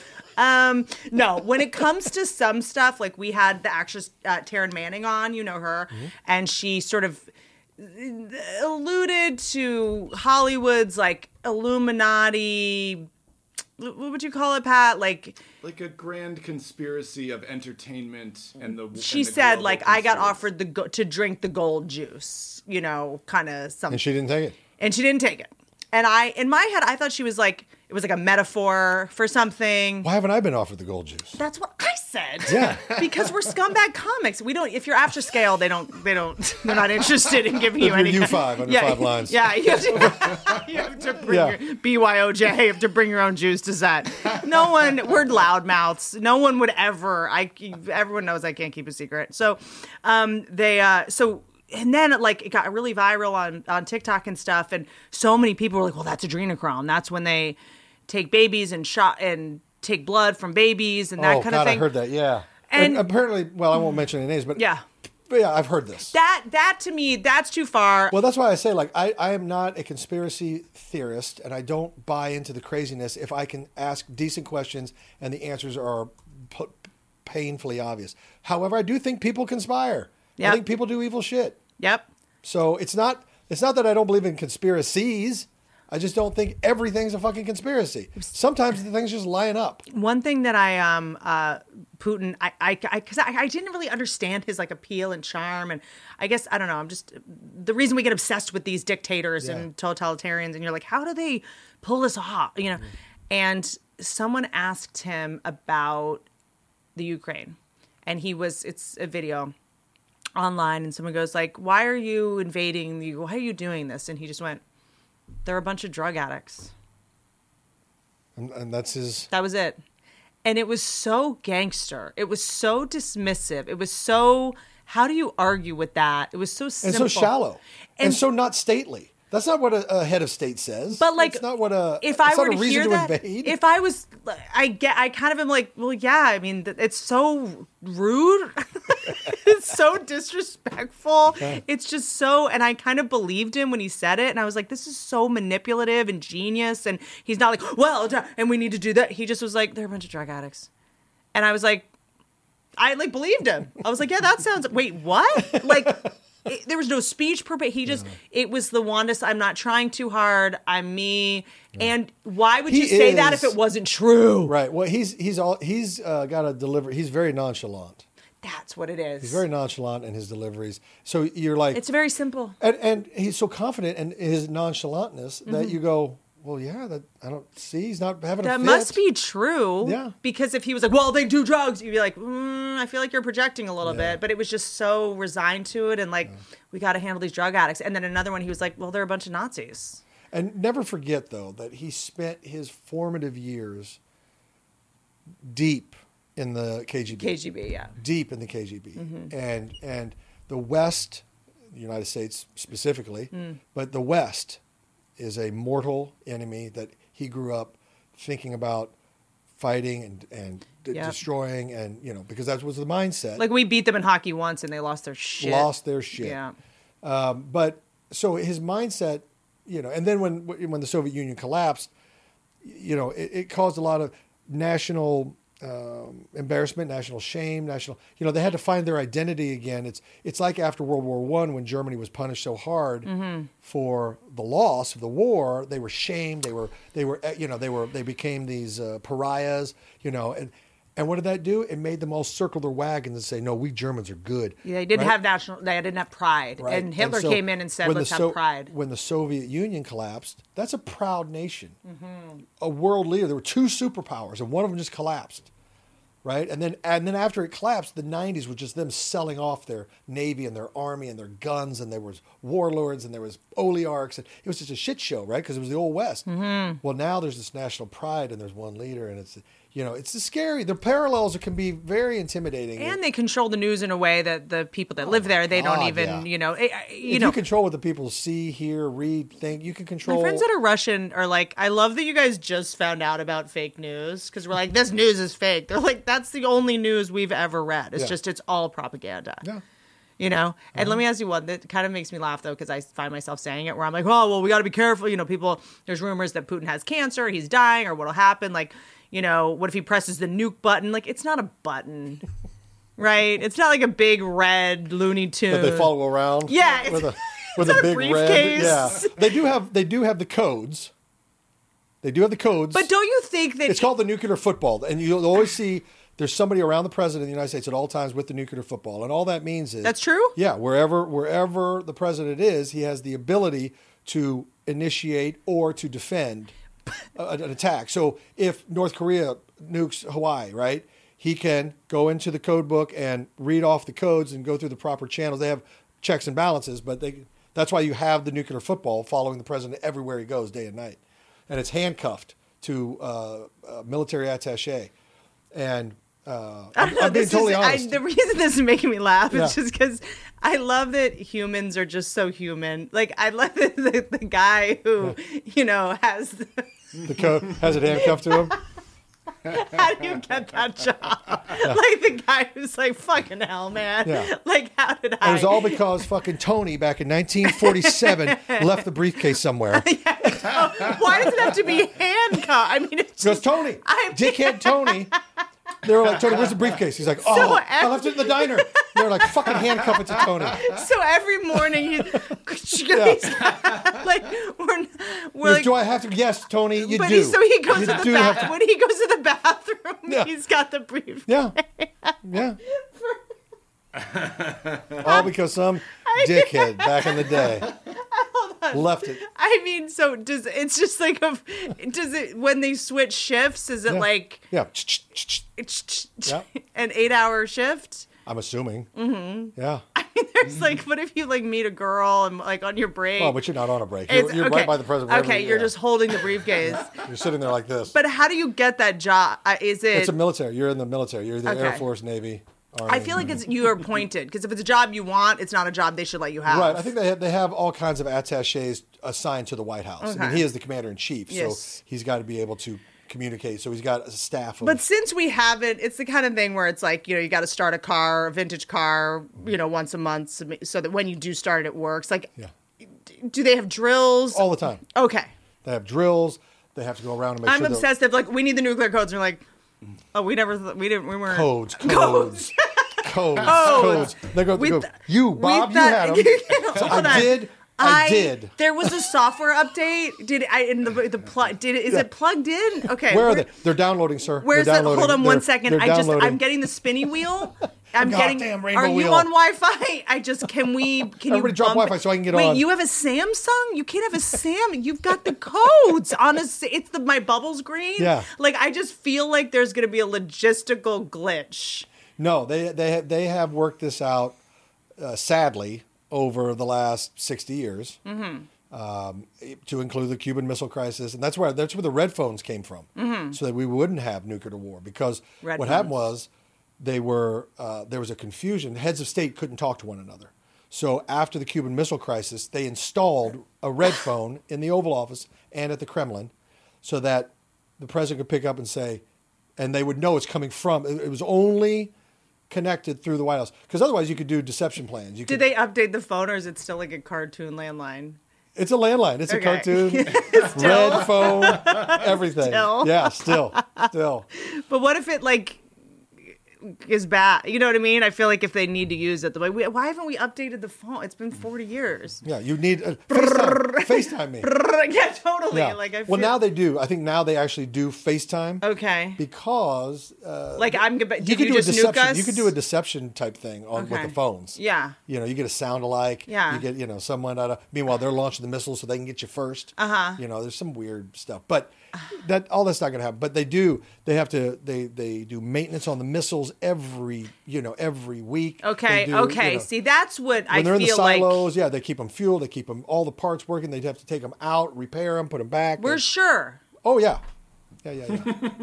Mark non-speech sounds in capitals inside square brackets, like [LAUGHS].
Um, no, when it comes to some stuff, like we had the actress uh, Taryn Manning on, you know her, Mm-hmm. and she sort of alluded to Hollywood's like Illuminati. What would you call it, Pat? Like Like a grand conspiracy of entertainment and the. she and the said global like I got conspiracy. offered the go- to drink the gold juice, you know, kind of something, and she didn't take it and she didn't take it. And I, in my head, I thought she was like it was like a metaphor for something. why haven't i been offered the [LAUGHS] gold juice That's what I said. Yeah. because we're scumbag comics. We don't. If you're after scale, they don't. They don't. [LAUGHS] They're not interested in giving you you're any. U5 under five lines. Yeah. You have [LAUGHS] to, [LAUGHS] you have to bring Yeah. your BYOJ. You have to bring your own juice to set. No one. We're loudmouths. No one would ever. I. Everyone knows I can't keep a secret. So, um, they. Uh, so. And then, like, it got really viral on, on TikTok and stuff, and so many people were like, "Well, that's adrenochrome. That's when they take babies and shot and take blood from babies and that oh kind god of thing." i heard that yeah And- and, apparently well i won't mention any names but Yeah. but yeah i've heard this That that to me, that's too far. well that's why i say like I, I am not a conspiracy theorist and i don't buy into the craziness if i can ask decent questions and the answers are p- painfully obvious however i do think people conspire Yeah. i think people do evil shit yep. So it's not it's not that I don't believe in conspiracies. I just don't think everything's a fucking conspiracy. Sometimes the things just line up. One thing that I um uh Putin I I because I, I didn't really understand his like appeal and charm and I guess I don't know I'm just the reason we get obsessed with these dictators Yeah. and totalitarians and you're like how do they pull this off you know and someone asked him about the Ukraine and he was it's a video online and someone goes like, "Why are you invading the? Why are you doing this?" And he just went, "They're a bunch of drug addicts." And, and that's his. That was it. And it was so gangster. It was so dismissive. It was so. How do you argue with that? It was so And simple. so shallow. And, And- so not stately. That's not what a, a head of state says. But, like, it's not what a if it's I not were a to reason hear to that, invade. if I was, I get, I kind of am like, well, yeah. I mean, th- it's so rude. [LAUGHS] it's so disrespectful. It's just so, and I kind of believed him when he said it, and I was like, this is so manipulative and genius. And he's not like, well, duh, and we need to do that. He just was like, they're a bunch of drug addicts, and I was like, I like believed him. I was like, yeah, that sounds. Wait, what? Like, it, there was no speech prepared. He just, it was the wandest. I'm not trying too hard. I'm me. And why would He you say that if is- it wasn't true? right. Well, he's he's all he's uh, got to deliver. He's very nonchalant. That's what it is. He's very nonchalant in his deliveries. So you're like, it's very simple. and, and he's so confident in his nonchalantness that you go, well, yeah, that I don't see. He's not having a Mm-hmm. That fit. must be true. Yeah. Because if he was like, well, they do drugs, you'd be like, mm, I feel like you're projecting a little Yeah. bit. But it was just so resigned to it. And like, we got to handle these drug addicts. And then another one, he was like, well, they're a bunch of Nazis. And never forget, though, that he spent his formative years deep in the KGB. KGB, yeah. Deep in the KGB. Mm-hmm. And, and the West, the United States specifically, Mm. but the West is a mortal enemy that he grew up thinking about fighting and, and de- Yep. destroying and you know because that was the mindset Like, we beat them in hockey once and they lost their shit. lost their shit Yeah. Um, but so his mindset, you know, and then when when the Soviet Union collapsed, you know, it, it caused a lot of national um, embarrassment, national shame, national. You know, they had to find their identity again. It's it's like after World War One when Germany was punished so hard Mm-hmm. for the loss of the war, they were shamed. They were they were eh, you know they were they became these uh, pariahs. You know and. And what did that do? It made them all circle their wagons and say, "No, we Germans are good." Yeah, they didn't Right? have national. They didn't have pride, Right. and Hitler so came in and said, when the "Let's have So- pride." When the Soviet Union collapsed, that's a proud nation, a world leader. There were two superpowers, and one of them just collapsed, right? And then, and then after it collapsed, the '90s were just them selling off their navy and their army and their guns, and there was warlords and there was oligarchs, and it was just a shit show, right? Because it was the old West. Mm-hmm. Well, now there's this national pride, and there's one leader, and it's you know, it's scary. The parallels can be very intimidating. And they control the news in a way that the people that live there they don't God, even, yeah. you know, eh, eh, you if know. you control what the people see, hear, read, think, you can control. my friends that are Russian are like, I love that you guys just found out about fake news because we're like, this news is fake. They're like, that's the only news we've ever read. It's Yeah. just, it's all propaganda. Yeah. You know, and Uh-huh. let me ask you one that kind of makes me laugh though, because I find myself saying it where I'm like, oh, well, we got to be careful. You know, people, there's rumors that Putin has cancer, he's dying, or what'll happen. Like, you know, what if he presses the nuke button? Like, it's not a [LAUGHS] button, right? It's not like a big red Looney Tune. that they follow around. [LAUGHS] Yeah, it's- with a with it's a not a big red. briefcase. Yeah, they do have they do have the codes. They do have the codes. [LAUGHS] But don't you think that it's called the nuclear football, and you'll always see there's somebody around the president of the United States at all times with the nuclear football, and all that means is That's true? Yeah, wherever wherever the president is, he has the ability to initiate or to defend a- an attack. So if North Korea nukes Hawaii, right? He can go into the code book and read off the codes and go through the proper channels. They have checks and balances, but they that's why you have the nuclear football following the president everywhere he goes, day and night, and it's handcuffed to uh, a military attache. And uh, I'm, No, I'm being this totally is, [LAUGHS] [LAUGHS] I- honest. the reason this is making me laugh is Yeah. just because I love that humans are just so human. Like I love [LAUGHS] that the, the guy who you know has. the code has it handcuffed to [LAUGHS] him. how do you get that [LAUGHS] job? Like the guy who's like, "Fucking hell, man! Yeah. Like how did I?" And it [LAUGHS] was all because fucking Tony back in 1947 left the briefcase somewhere. Why does it have to be handcuffed? I mean, it's Because just Tony, I'm- dickhead Tony. They were like, Tony, where's the briefcase? He's like, oh, I ev- left it in the diner. They were like, fucking handcuff it to [LAUGHS] Tony. [LAUGHS] so every [LAUGHS] morning you, [LAUGHS] like we're we're He's, like. do I have to? Yes, Tony, you but do. he, so he goes You to the do have bath- when he goes to the bathroom, Yeah. he's got the brief. Yeah. Yeah. [LAUGHS] All because some dickhead back in the day left it. I mean, so does it's just like a does it when they switch shifts? Is it Yeah. like Yeah. it's Yeah. an eight hour shift? I'm assuming. Mm-hmm. Yeah. mean, [LAUGHS] there's like, what if you like meet a girl and like on your break? Oh, but you're not on a break. You're, It's- you're right by the president. wherever Okay, you- you're yeah. just holding the [LAUGHS] briefcase. you're sitting there like this. but how do you get that job? Uh, Is it? it's a military. You're in the military. You're the Air Okay. Force, Navy. Army. I feel like it's you are appointed because if it's a job you want, it's not a job they should let you have. Right. I think they have, they have all kinds of attaches assigned to the White House. I mean, Okay. he is the commander in chief, Yes. so he's got to be able to communicate. So he's got a staff. Of, But since we haven't, it's the kind of thing where it's like, you know, you got to start a car, a vintage car, you know, once a month so- so that when you do start it, it works. Like, yeah, do they have drills? all the time okay. they have drills. They have to go around and make I'm sure the obsessed of like, we need the nuclear codes. And you're like, oh, we never, th- we didn't, we weren't. [LAUGHS] codes, codes, codes, codes. They go, We they go th- you, we Bob, you [LAUGHS] had thought- them. Hold I on. did. I, did. There was a software update. Did I? In the the plug? Did it? Is it plugged in? Okay. Where are we're- they? They're downloading, sir. Where's They're that? downloading. Hold on one They're- second. they're I just downloading. I'm getting the spinny [LAUGHS] wheel. I'm Goddamn getting. rainbow Are you wheel. on Wi-Fi? I just can we? Can Everybody you drop bump Wi-Fi it? so I can get Wait, on. you have a Samsung? You can't have a Sam. You've got the codes [LAUGHS] on a. s- It's the my bubbles green. Yeah. Like I just feel like there's gonna be a logistical glitch. No, they they have, they have worked this out. Uh, sadly, over the last sixty years, Mm-hmm. um, to include the Cuban Missile Crisis, and that's where that's where the red phones came from, so that we wouldn't have nuclear war. Because Mm-hmm. Red what happened phones. was they were uh, there was a confusion. Heads of state couldn't talk to one another. So after the Cuban Missile Crisis, they installed a red phone in the Oval Office and at the Kremlin, so that the president could pick up and say, and they would know it's coming from. It, it was only connected through the White House because otherwise you could do deception plans. You could, Did they update the phone, or is it still like a cartoon landline? It's a landline. It's Okay. a [LAUGHS] cartoon. Red phone. Everything. Still. Yeah, still, still. But what if it like is bad? You know what I mean? I feel like if they need to use it, they're like, "We- why haven't we updated the phone? It's been forty years. [LAUGHS] Yeah, you need uh, FaceTime, FaceTime me. yeah, totally. Yeah. Like I feel, well, now they do. I think now they actually do FaceTime okay. because uh, like I'm gonna. Did you could do a just nuke deception. us? You could do a deception type thing on with Okay. the phones. Yeah. You know, you get a sound alike. Yeah. You get you know someone out of. Meanwhile, they're launching the missiles so they can get you first. Uh Uh-huh. huh. You know, there's some weird stuff, but that all that's not going to happen. But they do. They have to. They they do maintenance on the missiles every you know every week. Okay. They do, you okay. know, See, that's what I when they're feel in the like. silos, yeah, they keep them fueled. They keep them all the parts working. They have to take them out, repair them, put them back. We're They- sure. oh yeah, yeah, yeah, yeah.